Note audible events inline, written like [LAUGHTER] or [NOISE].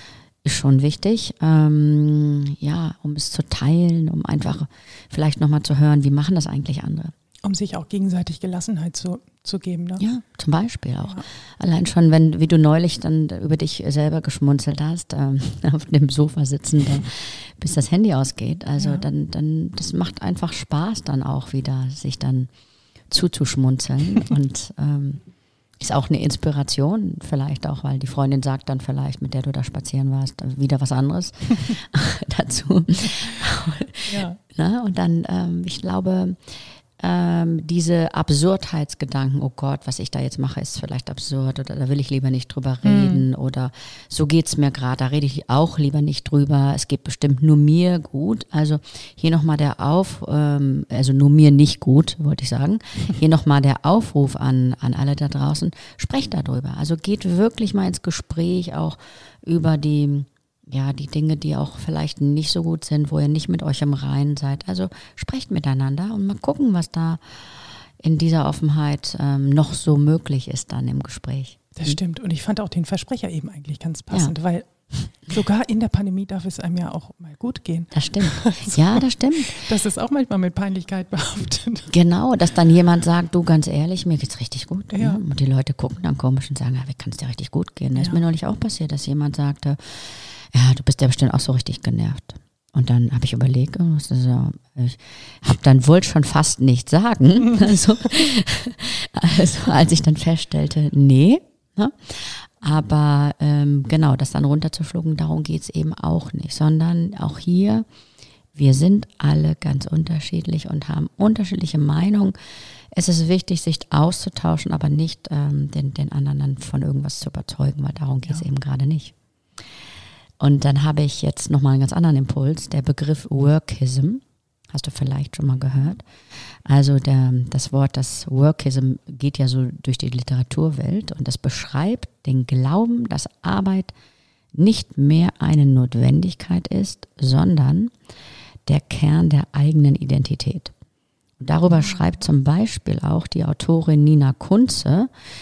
ist schon wichtig, ähm, ja, um es zu teilen, um einfach vielleicht nochmal zu hören, wie machen das eigentlich andere. Um sich auch gegenseitig Gelassenheit zu, zu geben. Ne? Ja, zum Beispiel auch. Ja. Allein schon, wenn, wie du neulich dann über dich selber geschmunzelt hast, ähm, [LAUGHS] auf dem Sofa sitzen, da, bis das Handy ausgeht. Also ja. dann, dann, das macht einfach Spaß dann auch wieder, sich dann zuzuschmunzeln [LAUGHS] und ähm, ist auch eine Inspiration, vielleicht auch, weil die Freundin sagt dann vielleicht, mit der du da spazieren warst, wieder was anderes [LAUGHS] [LAUGHS] dazu. ja. Na, und dann, ähm, ich glaube, ähm, diese Absurdheitsgedanken, oh Gott, was ich da jetzt mache, ist vielleicht absurd oder da will ich lieber nicht drüber hm. reden mhm. oder so geht es mir gerade, da rede ich auch lieber nicht drüber, es geht bestimmt nur mir gut. Also hier nochmal der Auf, ähm, also nur mir nicht gut, wollte ich sagen. [LAUGHS] Hier nochmal der Aufruf an, an alle da draußen, sprecht darüber. Also geht wirklich mal ins Gespräch auch über die ja, die Dinge, die auch vielleicht nicht so gut sind, wo ihr nicht mit euch im Reinen seid. Also sprecht miteinander und mal gucken, was da in dieser Offenheit ähm, noch so möglich ist dann im Gespräch. Das stimmt. Und ich fand auch den Versprecher eben eigentlich ganz passend, ja. weil sogar in der Pandemie darf es einem ja auch mal gut gehen. Das stimmt. Also, [LAUGHS] ja, das stimmt. Das ist auch manchmal mit Peinlichkeit [LAUGHS] behaftet. Genau, dass dann jemand sagt, du ganz ehrlich, mir geht's richtig gut. Ja. Ne? Und die Leute gucken dann komisch und sagen, ja, wie kann es dir richtig gut gehen? Das ja. ist mir neulich auch passiert, dass jemand sagte, ja, du bist ja bestimmt auch so richtig genervt. Und dann habe ich überlegt, oh, ich habe dann wohl schon fast nichts sagen. [LAUGHS] Also, also als ich dann feststellte, nee. Ne? Aber ähm, genau, das dann runterzuschlucken, darum geht es eben auch nicht, sondern auch hier, wir sind alle ganz unterschiedlich und haben unterschiedliche Meinungen. Es ist wichtig, sich auszutauschen, aber nicht ähm, den, den anderen dann von irgendwas zu überzeugen, weil darum geht es ja. eben gerade nicht. Und dann habe ich jetzt nochmal einen ganz anderen Impuls, der Begriff Workism. Hast du vielleicht schon mal gehört? Also der, das Wort, das Workism geht ja so durch die Literaturwelt und das beschreibt den Glauben, dass Arbeit nicht mehr eine Notwendigkeit ist, sondern der Kern der eigenen Identität. Und darüber mhm. schreibt zum Beispiel auch die Autorin Nina Kunze